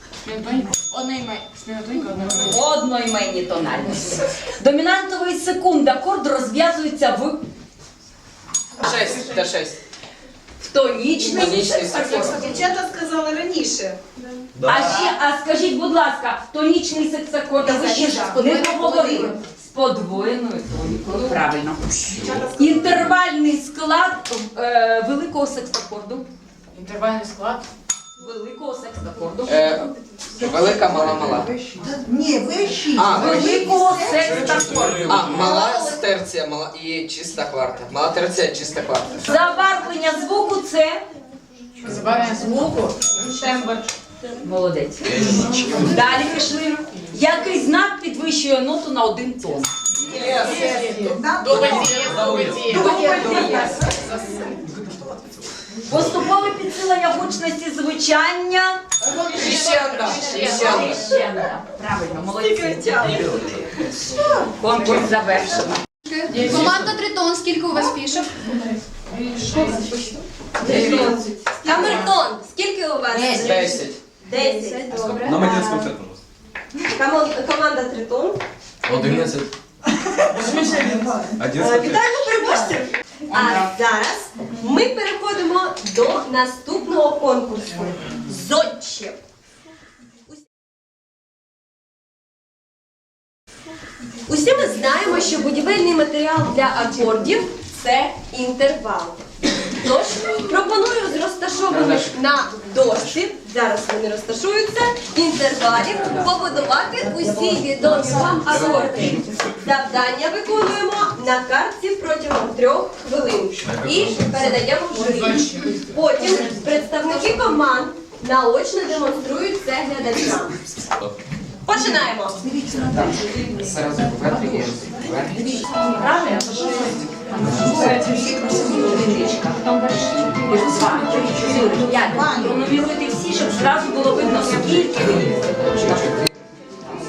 одноіменні тональності. Домінантовий і секунда акорд розв'язується в Шесть. та 6. Тонічний Хтонічний саксофон. Так, дівчата сказали раніше. А ще, а скажіть, будь ласка, тонічний сексакорд, ви ще ж не поговорили. З подвоєною тонікою, правильно. Інтервальний склад е, великого сексакорду. Інтервальний склад? Великого секстакорду. Е, велика, мала, мала. Ні, ви шість. А, Великого секстакорду. А, мала терція, мала і чиста кварта. Мала терція, чиста кварта. Забарвлення звуку це Забавлення звуку. Тембр. молодець. Далі пішли. Який знак підвищує ноту на один тон? Дубль дієс, дубль дієс. Поступове підсилення гучності звучання. Священна. Правильно, молодці. Конкурс завершено. Команда Тритон, скільки у вас фішок? Камертон, скільки у вас? Десять. Десять. Добре. Нам один концерт, пожалуйста. Команда Тритон. Одинадцять. Вітаємо переможців! А зараз ми переходимо до наступного конкурсу. Зодче. Усі ми знаємо, що будівельний матеріал для акордів це інтервал. Тож пропоную з розташованих на дошці, зараз вони розташуються, інтервалів побудувати усі відомі вам акорди. Завдання виконуємо на картці протягом трьох хвилин і передаємо журі. Потім представники команд наочно демонструють це глядачам. Починаємо. Сразу поверх і всі, щоб зразу було видно, скільки ви їздите.